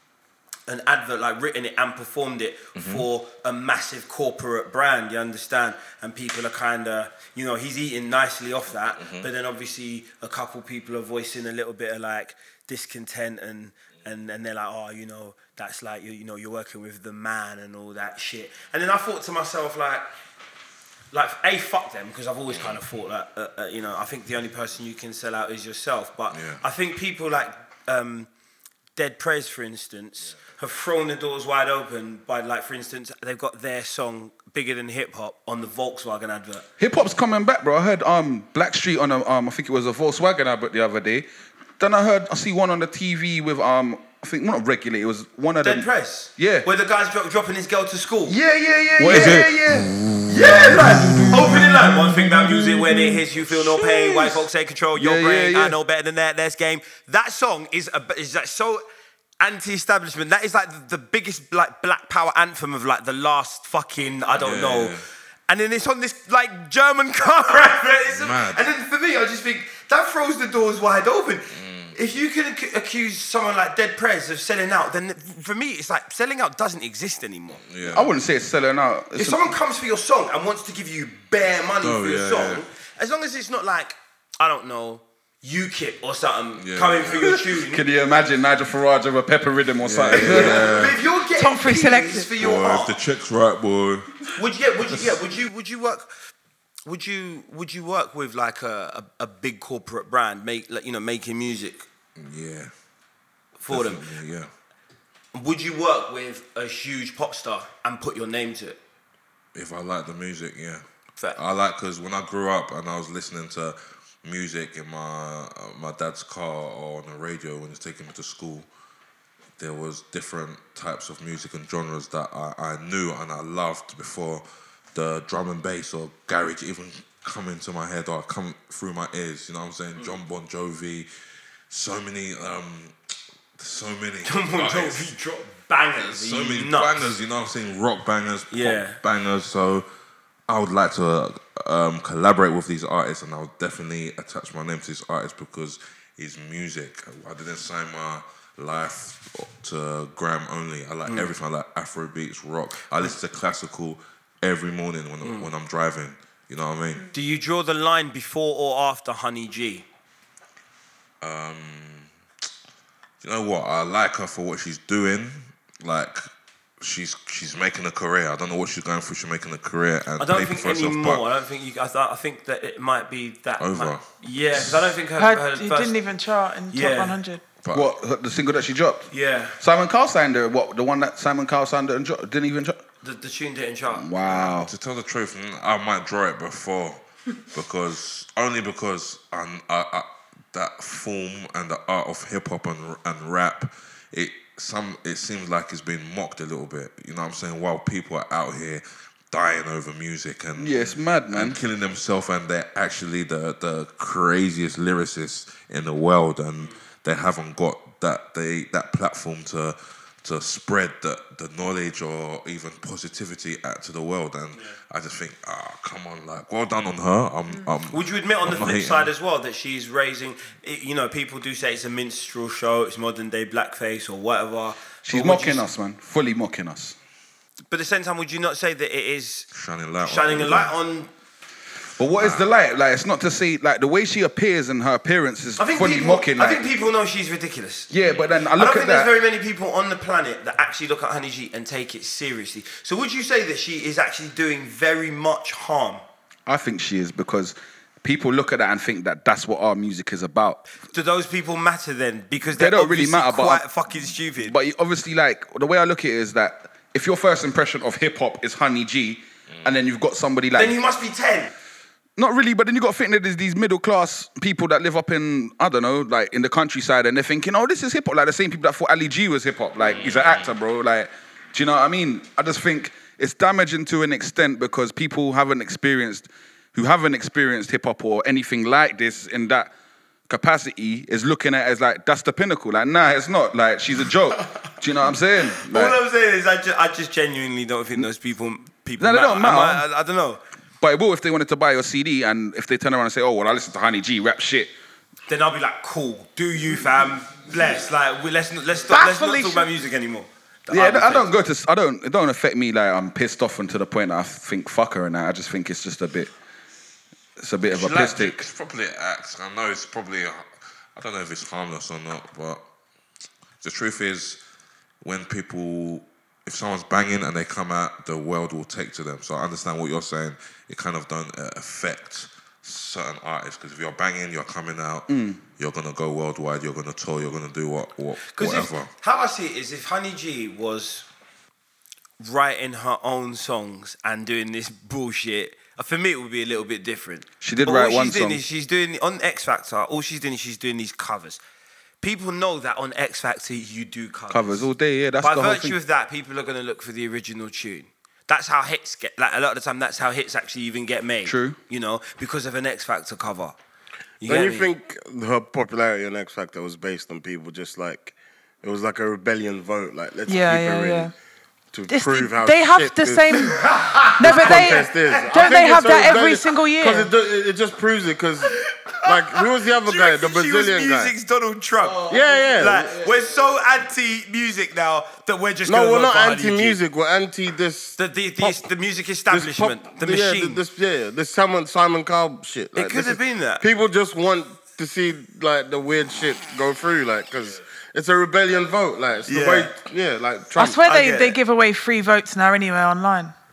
an advert, like written it and performed it for a massive corporate brand, you understand? And people are kind of, you know, he's eating nicely off that. But then obviously, a couple people are voicing a little bit of like discontent and. And, and they're like, oh, you know, that's like, you, you know, you're working with the man and all that shit. And then I thought to myself, like, like a fuck them because I've always kind of thought that uh, uh, you know I think the only person you can sell out is yourself. But Yeah. I think people like um, Dead Prez, for instance, have thrown the doors wide open by like for instance they've got their song bigger than hip hop on the Volkswagen advert. Hip hop's coming back, bro. I heard um Blackstreet on a um I think it was a Volkswagen advert the other day. Then I heard I see one on the TV with um I think not regular. It was one of Dead them. Prez, Yeah. where the guy's dro- dropping his girl to school. Yeah, yeah, yeah, What yeah, is yeah, it? yeah, yeah, like, Opening line, one thing about music when it hits, you feel no pain. White folks take control your Yeah, yeah, brain. yeah. I know better than that. That's game. That song is a, is like so anti-establishment. That is like the biggest like black power anthem of like the last fucking I don't Yeah, know. yeah, yeah. And then it's on this like German car advert. It's- Mad. And then for me, I just think that throws the doors wide open. Mm. If you can ac- accuse someone like Dead Prez of selling out, then for me, it's like selling out doesn't exist anymore. Yeah. I wouldn't say it's selling out. It's If a- someone comes for your song and wants to give you bare money Oh, for your yeah, song, yeah. as long as it's not like, I don't know, UKIP or something Yeah, coming yeah. for your tune. Can you imagine Nigel Farage of a pepper rhythm or something? uh, But if you're getting Tom Free peas Selected. for Boy, your if art, the check's right, boy. would you, yeah, would you, yeah, would you, would you work? would you would you work with like a, a, a big corporate brand make like, you know making music Yeah. for them? Definitely, Yeah. Would you work with a huge pop star and put your name to it? If I like the music, yeah. Fair. I like because when I grew up and I was listening to music in my uh, my dad's car or on the radio when he was taking me to school, there was different types of music and genres that I, I knew and I loved before the drum and bass or garage even come into my head or come through my ears. You know what I'm saying? John Bon Jovi, so many, um, so many. artists drop bangers. so many nuts. bangers, you know what I'm saying? Rock bangers, pop Yeah. bangers. So I would like to um, collaborate with these artists and I would definitely attach my name to this artist because his music. I didn't sign my life to Graham only. I like Mm. everything. I like Afro beats, rock. I listen to classical every morning when, Mm. when I'm driving. You know what I mean? Do you draw the line before or after Honey G? you know what? I like her for what she's doing. Like she's she's making a career. I don't know what she's going through. She's making a career and I don't making think for any herself. more. I don't think you. I, th- I think that it might be that. Over. might- yeah, 'cause I don't think her, Her, her it first- didn't even chart in Yeah. top 100. But, but What her- the single that she dropped? Yeah, Simon Cowell signed her. What the one that Simon Cowell signed her and dro- didn't even drop? the, the tune didn't chart. Wow. to tell the truth, mm, I might draw it before because only because um, I, I, that form and the art of hip hop and and rap, it some it seems like it's been mocked a little bit. You know what I'm saying? While people are out here dying over music and Yeah, it's mad, man. and killing themselves, and they're actually the the craziest lyricists in the world, and they haven't got that they that platform to to spread the, the knowledge or even positivity out to the world. And I just think, ah, come on, like, well done on her. I'm, I'm Mm. Would you admit on the Oh I'm not flip hating. side as well that she's raising? it- You know, people do say it's a minstrel show, it's modern day blackface or whatever. She's but would mocking you, us, man. Fully mocking us. But at the same time, would you not say that it is shining Oh, light, shining on a light on? But what is the light? Like, it's not to see, like, the way she appears and her appearance is I think fully people. mocking. I Like, think people know she's ridiculous. yeah, but then I I don't look think at that. there's very many people on the planet that actually look at Honey G and take it seriously. So would you say that she is actually doing very much harm? I think she is because people look at that and think that that's what our music is about. Do those people matter then? Because They they're don't really obviously matter, but Quite I'm- fucking stupid. But you- obviously, like the way I look at it is that if your first impression of hip hop is Honey G, and then you've got somebody like then you must be ten. not really, but then you got to think that there's these middle class people that live up in I don't know, like in the countryside, and they're thinking, oh, this is hip hop. Like the same people that thought Ali G was hip hop. Like he's an actor, bro. Like, do you know what I mean? I just think it's damaging to an extent because people haven't experienced, who haven't experienced hip hop or anything like this in that capacity, is looking at it as like that's the pinnacle. Like, nah, it's not. Like she's a joke. do you know what I'm saying? Like- All I'm saying is, I just, I just genuinely don't think those people people. No, they matter. don't Am matter. I, I, I don't know. but it will if they wanted to buy your CD and if they turn around and say, oh, well, I listen to Honey G rap shit. Then I'll be like, cool. Do you, fam? Bless. Like, we, let's not, let's stop. Let's not Thankfully talk she- about music anymore. Yeah, I don't, I Arbitrary. don't go to. I don't. It don't affect me. Like I'm pissed off until the point that I think fuck her and that. I just think it's just a bit. It's a bit of a She piss likes it. take. It's probably an act. I know it's probably. a- I don't know if it's harmless or not, but the truth is, when people, if someone's banging and they come out, the world will take to them. So I understand what you're saying. It kind of don't uh, affect certain artists because if you're banging, you're coming out, you're gonna go worldwide, you're gonna tour, you're gonna do what, what if- whatever. how I see it is, if Honey G was writing her own songs and doing this bullshit, uh, for me it would be a little bit different. She did But write all one she's doing song. Is she's doing on X Factor. All she's doing is she's doing these covers. People know that on X Factor you do covers. Covers all day. Yeah, that's By the whole virtue thing. of that, people are going to look for the original tune. That's how hits get. Like a lot of the time, that's how hits actually even get made. True. You know, because of an X Factor cover. You Don't get you me? think her popularity on X Factor was based on people just like it was like a rebellion vote? Like let's Yeah, keep her yeah, in yeah. to It's- prove how they have shit the this same. no, but they contest is. I don't think they it's have so that every rebellious single 'cause year. It, do- it just proves it because like who was the other Do you guy? The reckon she Brazilian was guy. Oh. music's Donald Trump. Yeah, yeah. Like we're so anti-music now that we're just no, Gonna we're look not for Hardy G. anti-music. We're anti this. The the, the, pop- the music this pop- establishment, the yeah, machine. this, yeah, this Simon Simon Cowell shit. Like, could this have is- been that. People just want to see like the weird shit go through, like because it's a rebellion vote. Like it's the Yeah. way, yeah. Like I Trump. swear I they, get they it. give away free votes now anyway online.